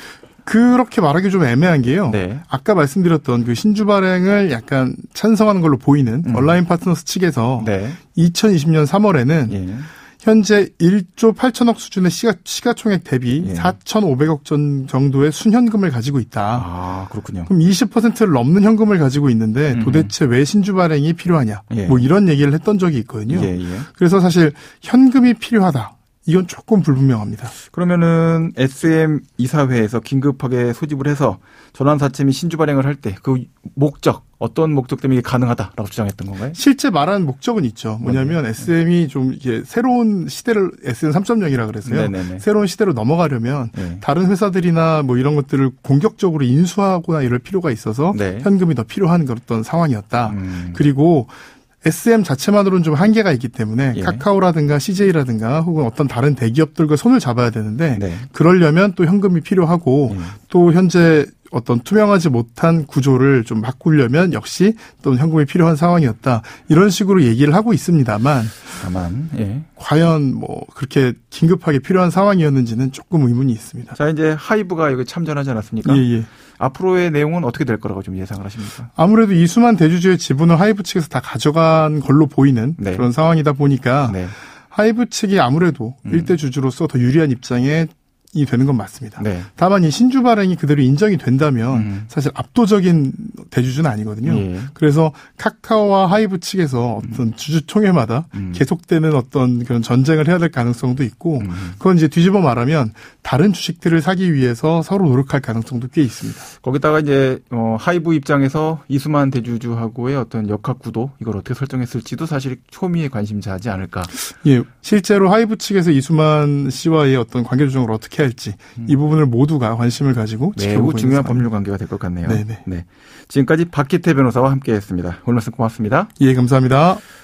그렇게 말하기 좀 애매한 게요. 네. 아까 말씀드렸던 그 신주 발행을 약간 찬성하는 걸로 보이는 음. 온라인 파트너스 측에서 네. 2020년 3월에는 예. 현재 1조 8천억 수준의 시가, 시가총액 대비 예. 4,500억 전 정도의 순현금을 가지고 있다. 아, 그렇군요. 그럼 20%를 넘는 현금을 가지고 있는데 음. 도대체 왜 신주 발행이 필요하냐? 예. 뭐 이런 얘기를 했던 적이 있거든요. 예, 예. 그래서 사실 현금이 필요하다. 이건 조금 불분명합니다. 그러면은 SM 이사회에서 긴급하게 소집을 해서 전환 사채 및 신주 발행을 할 때 그 목적 어떤 목적 때문에 이게 가능하다라고 주장했던 건가요? 실제 말하는 목적은 있죠. 뭐냐면 SM이 좀 이게 새로운 시대를 SM 3.0이라 그래서요. 네네네. 새로운 시대로 넘어가려면 네. 다른 회사들이나 뭐 이런 것들을 공격적으로 인수하거나 이럴 필요가 있어서 네. 현금이 더 필요한 그런 상황이었다. 음. 그리고 SM 자체만으로는 좀 한계가 있기 때문에 예. 카카오라든가 CJ라든가 혹은 어떤 다른 대기업들과 손을 잡아야 되는데 네. 그러려면 또 현금이 필요하고 예. 또 현재 어떤 투명하지 못한 구조를 좀 바꾸려면 역시 또 현금이 필요한 상황이었다. 이런 식으로 얘기를 하고 있습니다만 다만 예. 과연 뭐 그렇게 긴급하게 필요한 상황이었는지는 조금 의문이 있습니다. 자 이제 하이브가 여기 참전하지 않았습니까? 예, 예. 앞으로의 내용은 어떻게 될 거라고 좀 예상을 하십니까? 아무래도 이수만 대주주의 지분을 하이브 측에서 다 가져간 걸로 보이는 네. 그런 상황이다 보니까 네. 하이브 측이 아무래도 음. 일대 주주로서 더 유리한 입장에 이 되는 건 맞습니다. 네. 다만 이 신주 발행이 그대로 인정이 된다면 음. 사실 압도적인 대주주는 아니거든요. 예. 그래서 카카오와 하이브 측에서 어떤 주주 총회마다 음. 계속되는 어떤 그런 전쟁을 해야 될 가능성도 있고 음. 그건 이제 뒤집어 말하면 다른 주식들을 사기 위해서 서로 노력할 가능성도 꽤 있습니다. 거기다가 이제 어, 하이브 입장에서 이수만 대주주하고의 어떤 역학 구도 이걸 어떻게 설정했을지도 사실 초미의 관심사지 않을까. 예, 실제로 하이브 측에서 이수만 씨와의 어떤 관계 조정을 어떻게 할지 이 부분을 모두가 관심을 가지고 매우 중요한. 법률 관계가 될 것 같네요. 네네. 네. 지금까지 박기태 변호사와 함께했습니다. 오늘 말씀 고맙습니다. 예, 감사합니다.